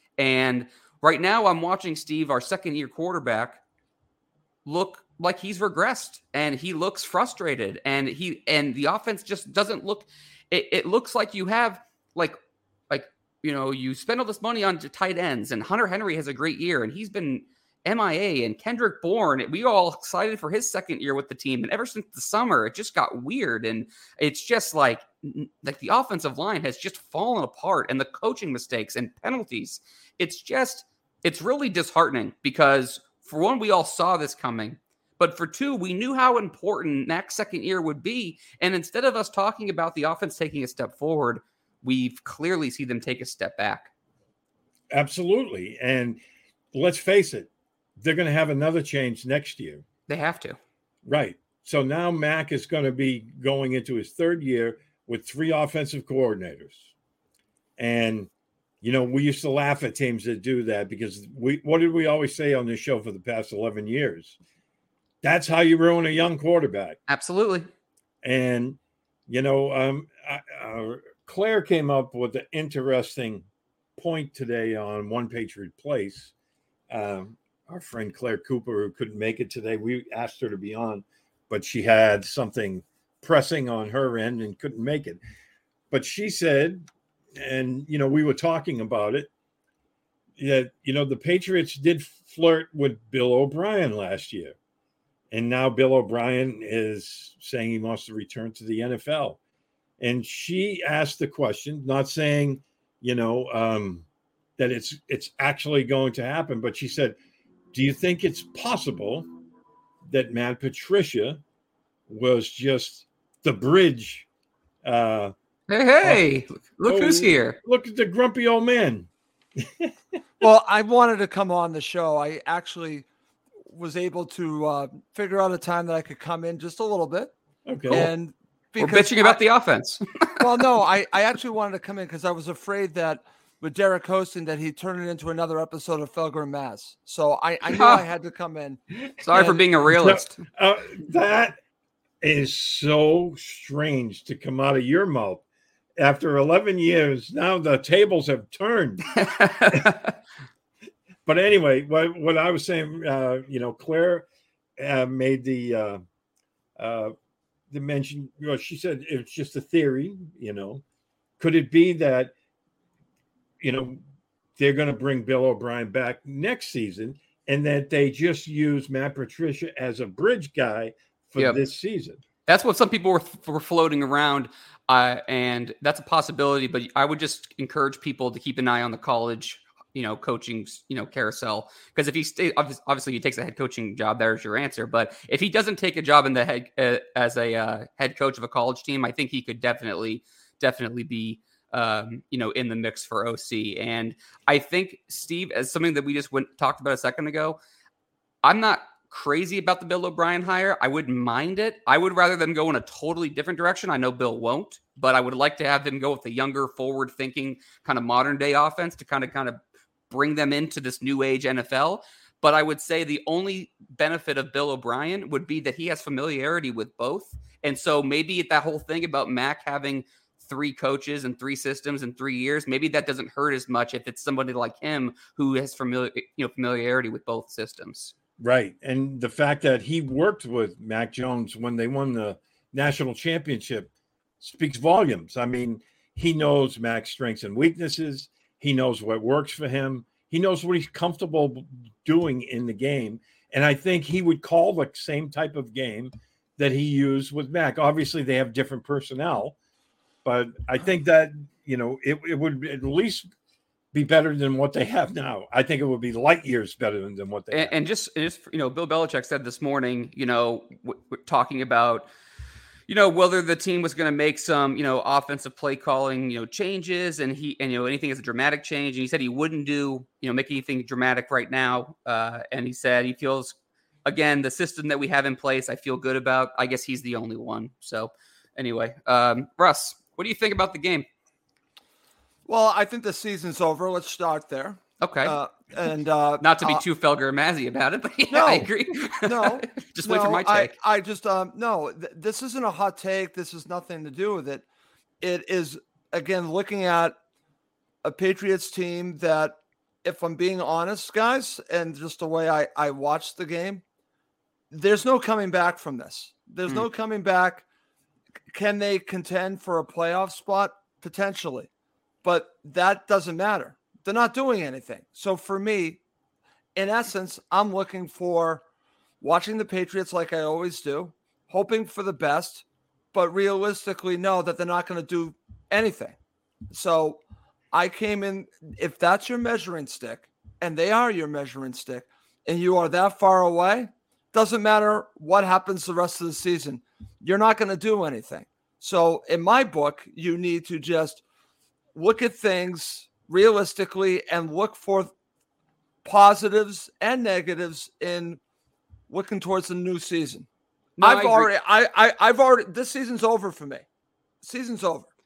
And right now, I'm watching Steve, our second year quarterback, look like he's regressed and he looks frustrated. And he and the offense just doesn't look it, it looks like you have like like you know you spend all this money on tight ends and hunter henry has a great year and he's been mia and kendrick bourne we all excited for his second year with the team and ever since the summer it just got weird and it's just like like the offensive line has just fallen apart and the coaching mistakes and penalties it's just it's really disheartening because for one we all saw this coming but for two, we knew how important Mac's second year would be. And instead of us talking about the offense taking a step forward, we've clearly see them take a step back. Absolutely. And let's face it, they're going to have another change next year. They have to. Right. So now Mac is going to be going into his third year with three offensive coordinators. And, you know, we used to laugh at teams that do that because we, what did we always say on this show for the past 11 years? That's how you ruin a young quarterback. Absolutely. And, you know, um, I, uh, Claire came up with an interesting point today on One Patriot Place. Um, our friend Claire Cooper, who couldn't make it today, we asked her to be on, but she had something pressing on her end and couldn't make it. But she said, and, you know, we were talking about it, that, you know, the Patriots did flirt with Bill O'Brien last year. And now Bill O'Brien is saying he wants to return to the NFL. And she asked the question, not saying, you know, um, that it's it's actually going to happen, but she said, do you think it's possible that Matt Patricia was just the bridge? Uh, hey, hey, look oh, who's here. Look at the grumpy old man. well, I wanted to come on the show. I actually was able to uh, figure out a time that I could come in just a little bit. Okay. And we're bitching about I, the offense. well, no, I, I actually wanted to come in because I was afraid that with Derek hosting that he turned it into another episode of Felger Mazz. So I, I knew I had to come in. Sorry and, for being a realist. Uh, that is so strange to come out of your mouth. After 11 years, now the tables have turned. but anyway, what, what I was saying, uh, you know, Claire uh, made the uh, uh, the mention. You know, she said it's just a theory. You know, could it be that you know they're going to bring Bill O'Brien back next season, and that they just use Matt Patricia as a bridge guy for yep. this season? That's what some people were, were floating around, uh, and that's a possibility. But I would just encourage people to keep an eye on the college you know coaching you know carousel because if he stays, obviously he takes a head coaching job there's your answer but if he doesn't take a job in the head uh, as a uh, head coach of a college team i think he could definitely definitely be um, you know in the mix for oc and i think steve as something that we just went talked about a second ago i'm not crazy about the bill o'brien hire i wouldn't mind it i would rather them go in a totally different direction i know bill won't but i would like to have them go with the younger forward thinking kind of modern day offense to kind of kind of bring them into this new age NFL. But I would say the only benefit of Bill O'Brien would be that he has familiarity with both. And so maybe that whole thing about Mac having three coaches and three systems in three years, maybe that doesn't hurt as much if it's somebody like him who has familiar, eh, you know, familiarity with both systems. Right. And the fact that he worked with Mac Jones when they won the national championship speaks volumes. I mean, he knows Mac's strengths and weaknesses. He knows what works for him. He knows what he's comfortable doing in the game. And I think he would call the same type of game that he used with Mac. Obviously, they have different personnel, but I think that, you know, it, it would at least be better than what they have now. I think it would be light years better than, than what they and, and just, just, you know, Bill Belichick said this morning, you know, w- w- talking about – you know whether the team was going to make some you know offensive play calling you know changes and he and you know anything as a dramatic change. And he said he wouldn't do you know make anything dramatic right now. Uh, and he said he feels again the system that we have in place i feel good about. I guess he's the only one. So anyway um, russ what do you think about the game well i think the season's over let's start there okay uh, and uh, not to be uh, too Felger Mazzy about it, but yeah, no, I agree. no, just no, wait for my take. I, I just um no, th- this isn't a hot take. This has nothing to do with it. It is again looking at a Patriots team that, if I'm being honest, guys, and just the way I I watched the game, there's no coming back from this. There's mm. no coming back. Can they contend for a playoff spot potentially? But that doesn't matter they're not doing anything. So for me, in essence, I'm looking for watching the Patriots like I always do, hoping for the best, but realistically know that they're not going to do anything. So I came in, if that's your measuring stick, and they are your measuring stick, and you are that far away, doesn't matter what happens the rest of the season, you're not going to do anything. So in my book, you need to just look at things realistically and look for positives and negatives in looking towards the new season. No, I've I already I, I I've already this season's over for me. Season's over.